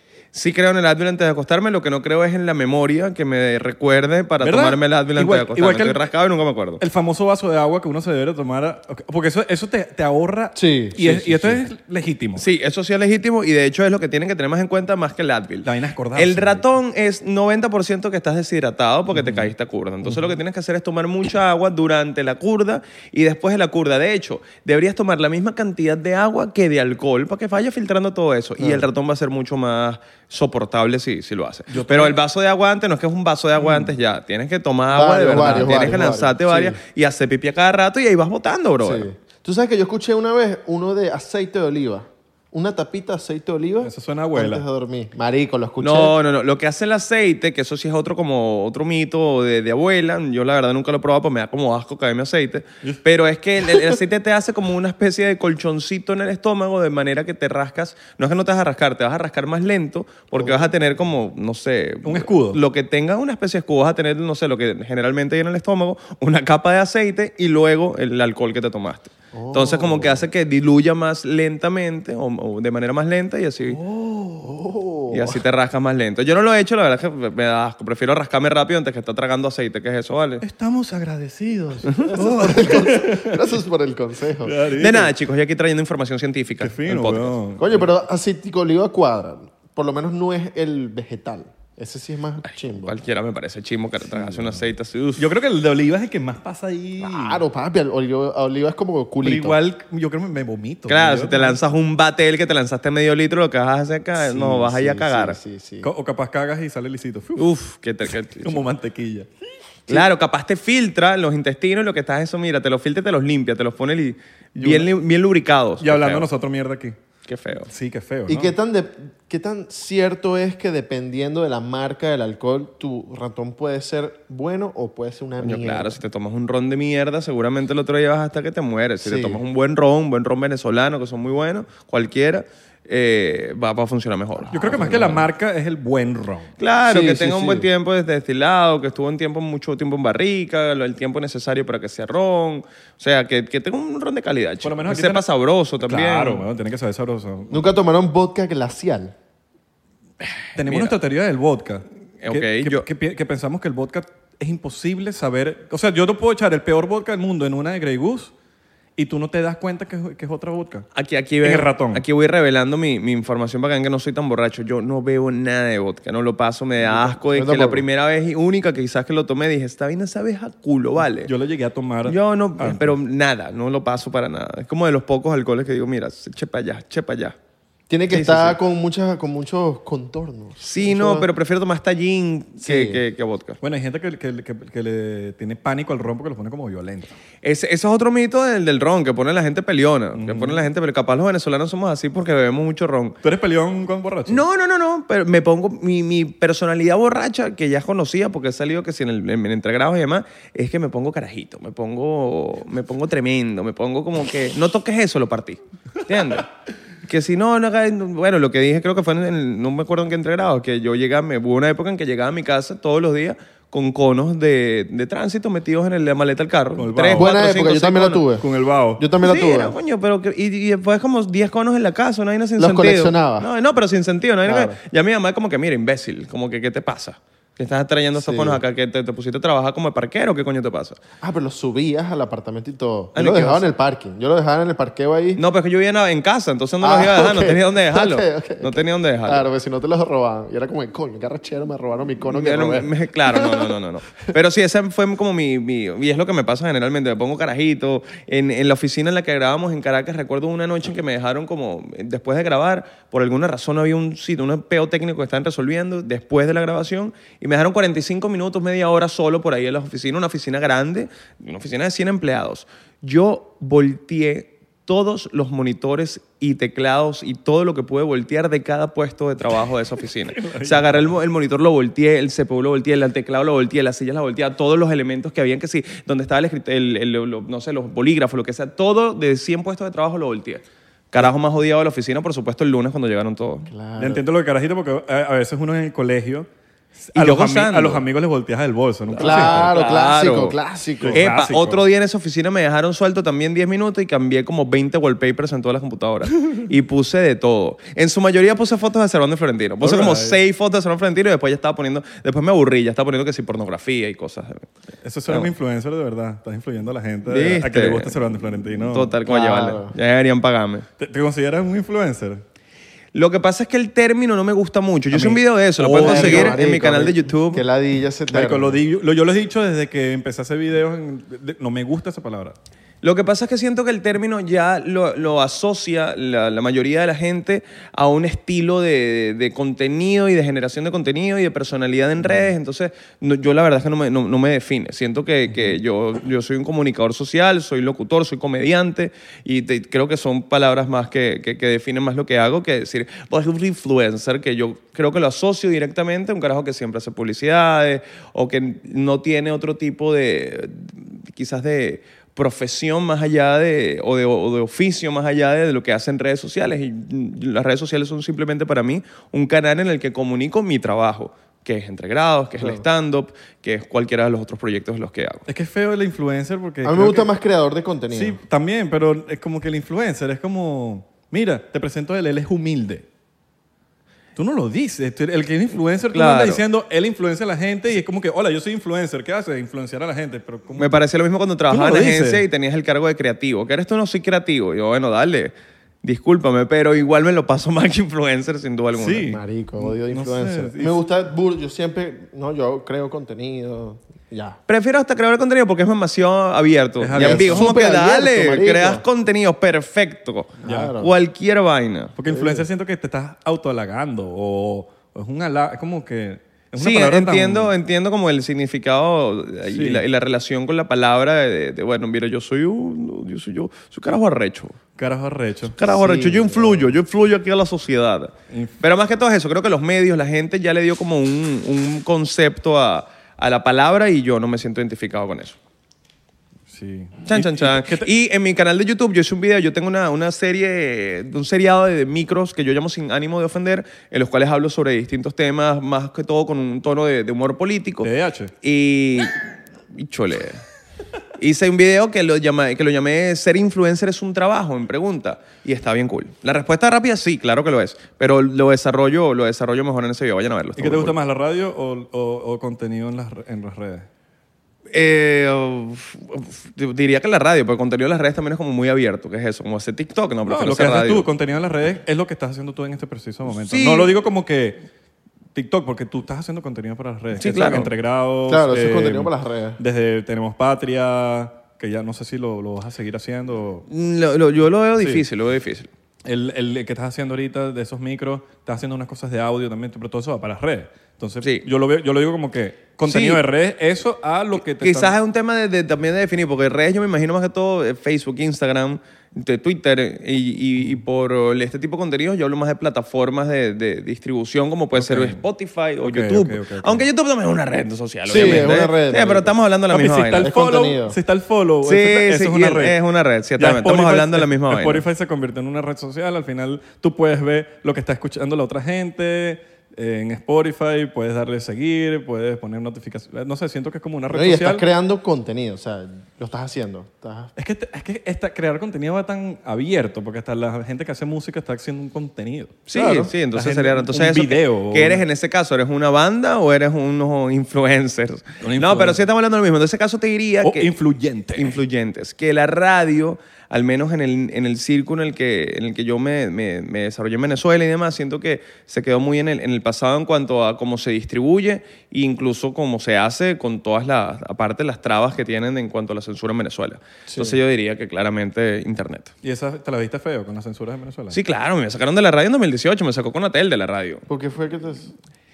Sí creo en el Advil antes de acostarme, lo que no creo es en la memoria que me recuerde para ¿Verdad? tomarme el Advil antes Igual- de acostarme. igual que el- Estoy rascado y nunca me acuerdo. El famoso vaso de agua que uno se debe tomar, ok, porque eso, eso te, te ahorra Sí, y, sí, es- sí, y esto sí. es legítimo. Sí, eso sí es legítimo y de hecho es lo que tienen que tener más en cuenta más que el Advil. La vaina es acordarse. El ratón es 90% que estás deshidratado porque te caíste a curda. Entonces lo que tienes que hacer es tomar mucha agua durante la curda y después de la curda. De hecho, deberías tomar la misma cantidad de agua que de alcohol para que vaya filtrando todo eso. Y el ratón va a ser mucho más soportable si, si lo hace. Pero el vaso de agua antes no es que es un vaso de agua antes ya. Tienes que tomar agua de Mm. Varios, verdad. varios, tienes que varios, lanzarte varios, varias y hacer pipi a cada rato y ahí vas botando, bro. Sí. Tú sabes que yo escuché una vez uno de aceite de oliva. Una tapita de aceite de oliva. Eso suena a abuela. Antes de dormir. Marico, lo escuché. No, no, no. Lo que hace el aceite, que eso sí es otro como otro mito de, de abuela. Yo la verdad nunca lo he probado, pues me da como asco caerme aceite. Pero es que el, el aceite te hace como una especie de colchoncito en el estómago, de manera que te rascas. No es que no te vas a rascar, te vas a rascar más lento, porque vas a tener como, no sé. Un escudo. Lo que tenga una especie de escudo, vas a tener, no sé, lo que generalmente hay en el estómago, una capa de aceite y luego el alcohol que te tomaste. Entonces, como Oh. que hace que diluya más lentamente o, o de manera más lenta y Oh. así. Y así te rascas más lento. Yo no lo he hecho, la verdad es que me da asco. Prefiero rascarme rápido antes que estar tragando aceite, que es eso, ¿vale? Estamos agradecidos. Oh. Gracias por el consejo. De nada, chicos, yo aquí trayendo información científica. Qué al fino, podcast. weón. Coño, pero aceite de oliva cuadra. Por lo menos no es el vegetal. Ese sí es más chimbo. Cualquiera me parece chimo que te tragase un aceite así. uf. Yo creo que el de oliva es el que más pasa ahí. Claro, papi. el Oliva, oliva es como Pero culito. igual, yo creo que me vomito. claro, Yo- si te lanzas un batel que te lanzaste medio litro, lo que vas a hacer acá, Sí, no, vas ahí a sí, cagar. Sí, sí, sí. Co- O capaz cagas y sale lisito. Fiu, Uf, que te... que- Como mantequilla. Claro, capaz te filtra los intestinos y lo que estás eso, mira, te los filtra y te los limpia, te los pone li- bien, li- bien lubricados. Y hablando Qué feo. nosotros mierda aquí. Qué feo. Sí, qué feo. ¿Y ¿no? qué tan, de- qué tan cierto es que dependiendo de la marca del alcohol, tu ratón puede ser bueno o puede ser una Coño, mierda? claro, si te tomas un ron de mierda, seguramente el otro día vas hasta que te mueres. Si te Sí. tomas un buen ron, un buen ron venezolano, que son muy buenos, cualquiera, eh, va, va a funcionar mejor. Yo creo que más que la marca es el buen ron. Claro, Sí, que sí, tenga un sí. buen tiempo desde destilado, que estuvo un tiempo, mucho tiempo en barrica, lo- el tiempo necesario para que sea ron. O sea, que, que tenga un ron de calidad, chico. que menos aquí sepa tenemos- sabroso también. Claro, weón, tiene que saber sabroso. ¿Nunca tomaron vodka glacial? Tenemos Mira. nuestra teoría del vodka. Eh, que, ok, que- yo- que pi- que pensamos que el vodka es imposible saber. O sea, yo te puedo echar el peor vodka del mundo en una de Grey Goose y tú no te das cuenta que es, que es otra vodka. Aquí, aquí, En ven- el ratón. aquí voy revelando mi, mi información para que vean que no soy tan borracho. Yo no bebo nada de vodka, no lo paso, me da asco. yo Es que la tampoco. primera vez y única que quizás que lo tomé, dije, esta vaina sabe a culo, ¿vale? Yo lo llegué a tomar. Yo no, Ah. pero nada, no lo paso para nada. Es como de los pocos alcoholes que digo, mira, chepa allá, chepa allá. Tiene Sí, que sí, estar sí. Con, muchas, con muchos contornos. Sí, Mucho- no, pero prefiero tomar hasta gin que, Sí. que- que vodka. Bueno, hay gente que, que- que- que le tiene pánico al ron porque lo pone como violento. Ese, ese es otro mito del, del ron, que pone la gente peleona. Que pone la gente, pero capaz los venezolanos somos así porque bebemos mucho ron. ¿Tú eres peleón con borracho? No, no, no, no, pero me pongo mi, mi personalidad borracha, que ya conocía porque he salido que si en, el, en entregrados y demás, es que me pongo carajito, me pongo, me pongo tremendo, me pongo como que no toques eso, lo partí. ¿Entiendes? que si no, no hagas- bueno, lo que dije creo que fue en, el- no me acuerdo en qué entregrados, que yo llegaba, me, hubo una época en que llegaba a mi casa todos los días con conos de, de tránsito metidos en el- la maleta del carro. Con el Tres, vaho. Buena cuatro, época, cinco, yo seis también la conos. tuve. Con el vaho. Yo también la Sí, tuve. no, coño, pero que- y, y después como 10 conos en la casa, no hay nada sin Los sentido. coleccionaba. No, no, pero sin sentido. No hay nada que- Claro. ya mi mamá es como que, mira, imbécil, como que, ¿qué te pasa? Que estás trayendo estos Sí. conos acá, que te, te pusiste a trabajar como de parquero, ¿qué coño te pasa? Ah, pero lo subías al apartamento y todo. Ah, Yo ¿no? lo ¿Qué dejaba vas? en el parking. Yo lo dejaba en el parqueo ahí. No, pero es que yo vivía en- en casa, entonces no los Ah, iba a dejar, ok. no tenía dónde dejarlo. Ok, ok. No tenía dónde dejarlo. Claro, porque si no te los robaban. Y era como, coño, qué arrechero, me robaron mi cono que Yo no robé. me- me- claro, no, no, no, no, no. Pero sí, esa fue como mi, mi- Y es lo que me pasa generalmente. Me pongo carajito. En, en la oficina en la que grabábamos en Caracas, recuerdo una noche en que me dejaron como... eh, Después de grabar, por alguna razón había un sitio, un peo técnico que estaban resolviendo después de la grabación. Y me dejaron 45 minutos, media hora solo por ahí en la oficina. Una oficina grande, una oficina de 100 empleados. Yo volteé todos los monitores y teclados y todo lo que pude voltear de cada puesto de trabajo de esa oficina. o sea, agarré el, mo- el monitor, lo volteé, el CPU lo volteé, el teclado lo volteé, las sillas las volteé, todos los elementos que habían que sí, donde estaba el, escrit- el- el- lo- no sé, los bolígrafos, lo que sea, todo de 100 puestos de trabajo lo volteé. Carajo más odiado de la oficina, por supuesto, el lunes cuando llegaron todos. Claro. Ya entiendo lo que carajito porque a, a veces uno en el colegio Y a, yo los ami- gozando. a los amigos les volteas el bolso. ¿no? Claro. Claro, Eh, clásico, clásico. Sí. Epa, Clásico. otro día en esa oficina me dejaron suelto también 10 minutos y cambié como 20 wallpapers en todas las computadoras. y puse de todo. En su mayoría puse fotos de Servando Florentino. Puse como Alright. 6 fotos de Servando Florentino y después ya estaba poniendo, después me aburrí, ya estaba poniendo que sí, pornografía y cosas. Eso Eh, suena un influencer de verdad. Estás influyendo a la gente a que ¿Viste? le gusta Cervantes Florentino. Total, coño, Claro. vale. Ya deberían pagarme. ¿Te, te consideras un influencer? Lo que pasa es que el término no me gusta mucho. Yo A hice mí- un video de eso, lo pueden Verga, conseguir en mi Oh, marico, canal de marico. YouTube. Que ladilla se te. Marico, lo di- lo- yo lo he dicho desde que empecé a hacer videos. en- de- no me gusta esa palabra. Lo que pasa es que siento que el término ya lo, lo asocia la, la mayoría de la gente a un estilo de, de contenido y de generación de contenido y de personalidad en redes. Entonces, no- yo la verdad es que no me, no, no me define. Siento que, que yo, yo soy un comunicador social, soy locutor, soy comediante y te- creo que son palabras más que, que, que definen más lo que hago que decir, pues es un influencer, que yo creo que lo asocio directamente a un carajo que siempre hace publicidades o que no tiene otro tipo de, quizás de profesión más allá de, o de, o de oficio más allá de lo que hacen redes sociales. Y mm, las redes sociales son simplemente para mí un canal en el que comunico mi trabajo, que es entre grados, que es el stand-up, que es cualquiera de los otros proyectos de los que hago. Es que es feo el influencer porque. A mí me creo gusta que- más creador de contenido. Sí, también, pero es como que el influencer es como. Mira, te presento a él, él es humilde. Tú no lo dices. tú- El que es influencer, tú lo andas Claro. diciendo, él influencia a la gente y es como que, hola, yo soy influencer. ¿Qué haces? Influenciar a la gente. Pero ¿cómo? Me parecía lo mismo cuando no trabajaba lo en dices. agencia y tenías el cargo de creativo. Que eres tú no soy creativo. Yo, bueno, dale, discúlpame, pero igual me lo paso mal que influencer, sin duda alguna. Sí. Marico, odio No influencer. sé, Me gusta, bur- yo siempre, no, yo creo contenido, ya. Prefiero hasta crear contenido porque es demasiado abierto. Es y abierto. ambiguo. Es como que Súper abierto, dale, marico. creas contenido perfecto. Claro. Cualquier vaina. Porque influencer siento que te estás autohalagando o, o es un halago, es como que... Es una Sí, palabra tan- entiendo, entiendo como el significado eh, y, Sí. la, y la relación con la palabra de, de- de, bueno, mira, yo soy un, yo soy yo, soy un carajo arrecho. Carajo arrecho. Carajo Sí, arrecho, yo influyo, yo influyo aquí a la sociedad. Inf- Pero más que todo eso, creo que los medios, la gente ya le dio como un, un concepto a, a la palabra y yo no me siento identificado con eso. Sí. Chan, chan, chan. ¿qué te- Y en mi canal de YouTube yo hice un video, yo tengo una, una serie, un seriado de micros que yo llamo sin ánimo de ofender, en los cuales hablo sobre distintos temas, más que todo con un tono de, de humor político. TDAH. Y... y chole. Hice un video que lo, llamé, que lo llamé Ser influencer es un trabajo, en pregunta. Y está bien cool. La respuesta rápida, sí, claro que lo es. Pero lo desarrollo, lo desarrollo mejor en ese video. Vayan a verlo. está ¿Y qué te muy gusta cool. más, la radio o, o- o contenido en las, re- en las redes? Eh, uf, uf, diría que la radio, porque el contenido de las redes también es como muy abierto, que es eso, como hacer TikTok, no, No, prefiero lo que hacer haces radio. tú, contenido en las redes, es lo que estás haciendo tú en este preciso momento. Sí. No lo digo como que... TikTok, porque tú estás haciendo contenido para las redes. Sí, que claro. Entre grados. eh, Claro, eso es contenido para las redes. Desde Tenemos Patria, que ya no sé si lo, lo vas a seguir haciendo. Lo- lo- yo lo veo difícil, lo veo difícil. El, el que estás haciendo ahorita de esos micros, estás haciendo unas cosas de audio también, pero todo eso va para las redes. Entonces, Sí. yo, lo veo, yo lo digo como que contenido Sí. de redes, eso a lo que te Quizás es están- un tema de, de- también de definir, porque redes yo me imagino más que todo eh, Facebook, Instagram, de Twitter eh, y, y- y por eh, este tipo de contenidos yo hablo más de plataformas de, de distribución como puede ser Spotify o Ok, YouTube. ok, ok, ok. Aunque YouTube también es una red social, Sí, obviamente. es una ¿eh? red, Sí, marico. pero estamos hablando de la Papi, misma si está, vaina. el Es follow, contenido. si está el follow, Sí, eso, eso sí, es una y red. es una red, sí, Ya exactamente. Estamos Spotify- hablando de la misma Spotify vaina. se convirtió en una red social, al final tú puedes ver lo que está escuchando la otra gente eh, en Spotify, puedes darle seguir, puedes poner notificaciones. No sé, siento que es como una red No, y social. estás creando contenido, o sea, lo estás haciendo. Estás... Es que, te- es que esta- crear contenido va tan abierto, porque hasta la gente que hace música está haciendo un contenido. Sí, Claro. sí, entonces Hacen sería entonces un eso, video. ¿qué- ¿Qué eres en ese caso? ¿Eres una banda o eres unos influencers? Un influencer. No, pero sí estamos hablando de lo mismo. En ese caso te diría O que... influyente. influyentes. Que la radio, al menos en el, en el círculo en el que, en el que yo me, me- me desarrollé en Venezuela y demás, siento que se quedó muy en el, en el pasado en cuanto a cómo se distribuye e incluso cómo se hace con todas las, aparte las trabas que tienen en cuanto a la censura en Venezuela. Entonces yo diría que claramente Internet. ¿Y esa te la viste feo con las censuras en Venezuela? Sí, claro, me sacaron de la radio en 2018, me sacó con Atel de la radio. ¿Por qué fue que te...?